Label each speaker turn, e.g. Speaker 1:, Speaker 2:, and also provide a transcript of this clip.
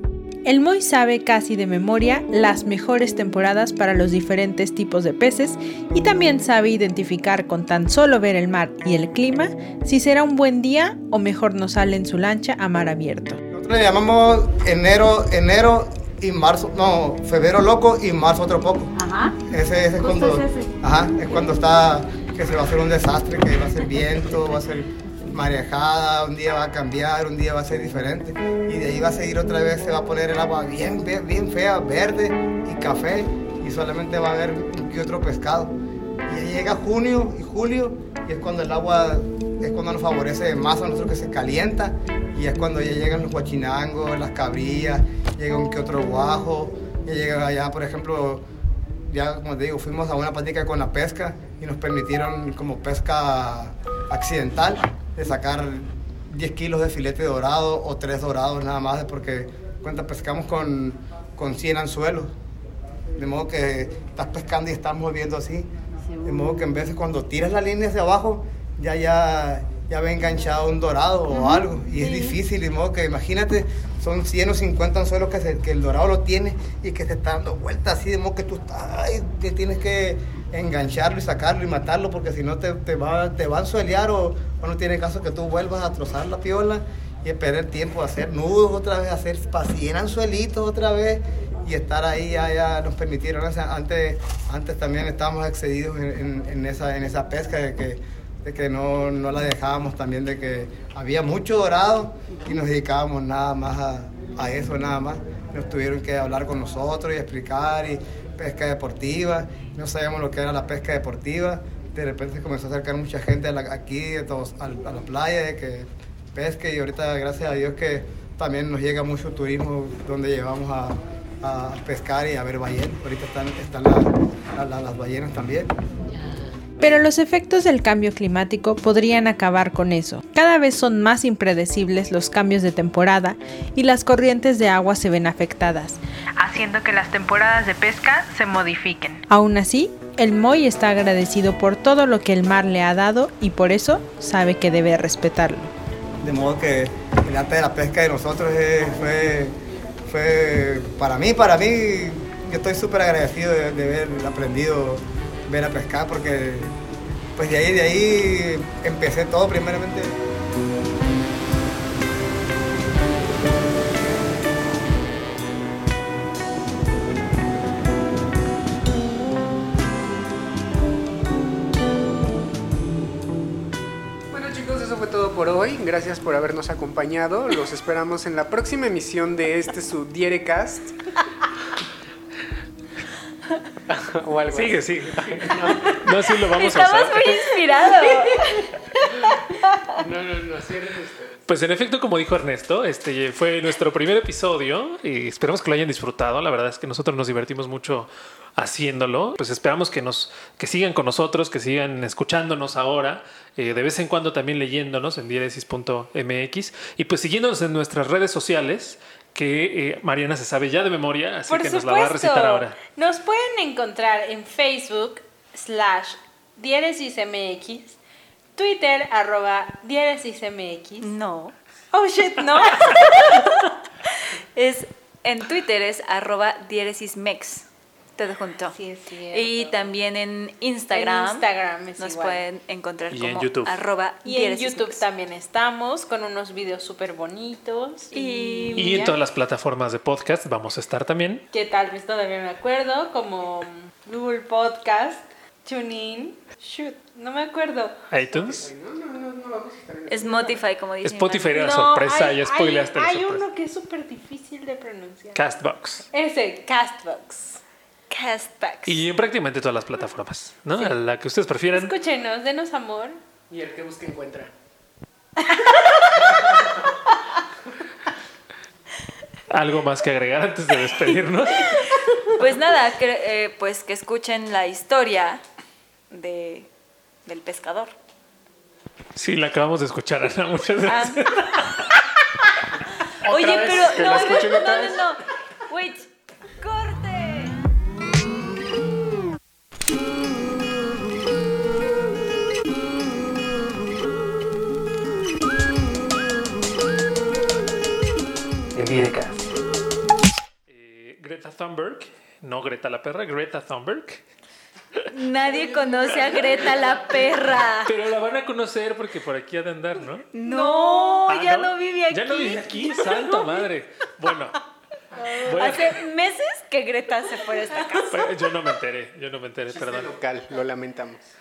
Speaker 1: El Moy sabe casi de memoria las mejores temporadas para los diferentes tipos de peces y también sabe identificar con tan solo ver el mar y el clima si será un buen día o mejor no sale en su lancha a mar abierto.
Speaker 2: Nosotros le llamamos enero, enero y marzo, no, febrero loco y marzo otro poco.
Speaker 3: Ajá.
Speaker 2: Ese, ese es cuando,
Speaker 3: es ese.
Speaker 2: ajá, es cuando está, que se va a hacer un desastre, que va a ser viento, va a ser marejada, un día va a cambiar, un día va a ser diferente. Y de ahí va a seguir otra vez, se va a poner el agua bien, bien, bien fea, verde y café, y solamente va a haber que otro pescado. Llega junio y julio, y es cuando el agua, es cuando nos favorece más a nosotros que se calienta, y es cuando ya llegan los guachinangos, las cabrillas, llega un que otro guajo, ya llega allá, por ejemplo, ya como te digo, fuimos a una práctica con la pesca y nos permitieron como pesca accidental de sacar 10 kilos de filete dorado o 3 dorados nada más, porque cuenta pescamos con, con 100 anzuelos. De modo que estás pescando y estás moviendo así. De modo que en de cuando tiras la línea hacia abajo, ya ya ya ve enganchado un dorado o algo. Y es difícil, de modo que imagínate, son 100 o 50 anzuelos que, se- que el dorado lo tiene y que se está dando vueltas así, de modo que tú estás, ay, que tienes que engancharlo y sacarlo y matarlo, porque si no te, te, va, te va a anzuelear o, o no tiene caso que tú vuelvas a trozar la piola y perder tiempo a hacer nudos otra vez, hacer pa' 100 anzuelitos otra vez y estar ahí ya, nos permitieron, antes, antes también estábamos excedidos en, esa, en esa pesca de que, de que no, no la dejábamos también, de que había mucho dorado y nos dedicábamos nada más a, a eso, nada más. Nos tuvieron que hablar con nosotros y explicar y pesca deportiva, no sabíamos lo que era la pesca deportiva, de repente comenzó a acercar mucha gente a aquí de todos, a, a la playa, de que pesque y ahorita gracias a Dios que también nos llega mucho turismo donde llevamos a, a pescar y a ver ballenas. Ahorita están, están la- la- la- las ballenas también.
Speaker 1: Pero los efectos del cambio climático podrían acabar con eso. Cada vez son más impredecibles los cambios de temporada y las corrientes de agua se ven afectadas, haciendo que las temporadas de pesca se modifiquen. Aún así, el Moy está agradecido por todo lo que el mar le ha dado y por eso sabe que debe respetarlo.
Speaker 2: De modo que el arte de la pesca de nosotros es- fue, para mí, para mí, yo estoy súper agradecido de, de haber aprendido ver a pescar porque pues de ahí, de ahí empecé todo primeramente.
Speaker 4: Por hoy. Gracias por habernos acompañado. Los esperamos en la próxima emisión de este su Dierecast. o algo
Speaker 5: Sigue,
Speaker 4: así.
Speaker 5: sigue. No, no, sí lo vamos a
Speaker 6: Estamos
Speaker 5: hacer.
Speaker 6: muy inspirados.
Speaker 4: No, no, no, cierren ustedes.
Speaker 5: Pues en efecto, como dijo Ernesto, este fue nuestro primer episodio y esperamos que lo hayan disfrutado. La verdad es que nosotros nos divertimos mucho haciéndolo. Pues esperamos que nos que sigan con nosotros, que sigan escuchándonos ahora, eh, de vez en cuando también leyéndonos en diéresis.mx y pues siguiéndonos en nuestras redes sociales que eh, Mariana se sabe ya de memoria, así
Speaker 1: Por
Speaker 5: que
Speaker 1: supuesto.
Speaker 5: nos la va a recitar ahora.
Speaker 1: Nos pueden encontrar en Facebook slash diéresismx, Twitter arroba diéresismx.
Speaker 6: No.
Speaker 1: Oh shit, no.
Speaker 6: Es, en Twitter es arroba diéresismex. Todo junto.
Speaker 1: Sí, es cierto.
Speaker 6: Y también en Instagram.
Speaker 1: En Instagram es
Speaker 6: nos
Speaker 1: igual.
Speaker 6: pueden encontrar
Speaker 5: Y en
Speaker 6: como
Speaker 5: YouTube.
Speaker 6: arroba
Speaker 1: Y en. YouTube también estamos con unos videos súper bonitos.
Speaker 6: Y-
Speaker 5: Y en todas las plataformas de podcast vamos a estar también.
Speaker 1: que tal vez todavía no me acuerdo, como Google Podcast, TuneIn, shoot, no me acuerdo.
Speaker 5: iTunes.
Speaker 6: Spotify, como dicen.
Speaker 5: Spotify era
Speaker 1: No,
Speaker 5: sorpresa,
Speaker 1: hay-
Speaker 5: ya spoileaste
Speaker 1: hay,
Speaker 5: la
Speaker 1: hay
Speaker 5: sorpresa.
Speaker 1: uno que es súper difícil de pronunciar.
Speaker 5: Castbox.
Speaker 1: Ese, Castbox.
Speaker 6: Castbacks.
Speaker 5: Y en prácticamente todas las plataformas, ¿no? A la que ustedes prefieran.
Speaker 1: Escúchenos, denos amor.
Speaker 4: Y el que busca encuentra.
Speaker 5: ¿Algo más que agregar antes de despedirnos?
Speaker 6: Pues nada, que, eh, pues que escuchen la historia de, del pescador.
Speaker 5: Sí, la acabamos de escuchar, Ana. Muchas
Speaker 6: Ah.
Speaker 5: gracias.
Speaker 6: Oye,
Speaker 4: vez?
Speaker 6: pero
Speaker 4: ¿Que
Speaker 6: no, no, no, no.
Speaker 5: Eh, Greta Thunberg, no Greta la perra, Greta Thunberg.
Speaker 6: Nadie conoce a Greta la perra.
Speaker 5: Pero la van a conocer porque por aquí ha de andar, ¿no?
Speaker 6: No,
Speaker 5: Ah,
Speaker 6: ya no, vive aquí.
Speaker 5: Ya no vive aquí, santa madre. Bueno,
Speaker 6: Hace meses que Greta se fue de esta casa.
Speaker 5: Pero yo no me enteré, yo no me enteré,
Speaker 4: Chiste
Speaker 5: perdón.
Speaker 4: local, lo lamentamos.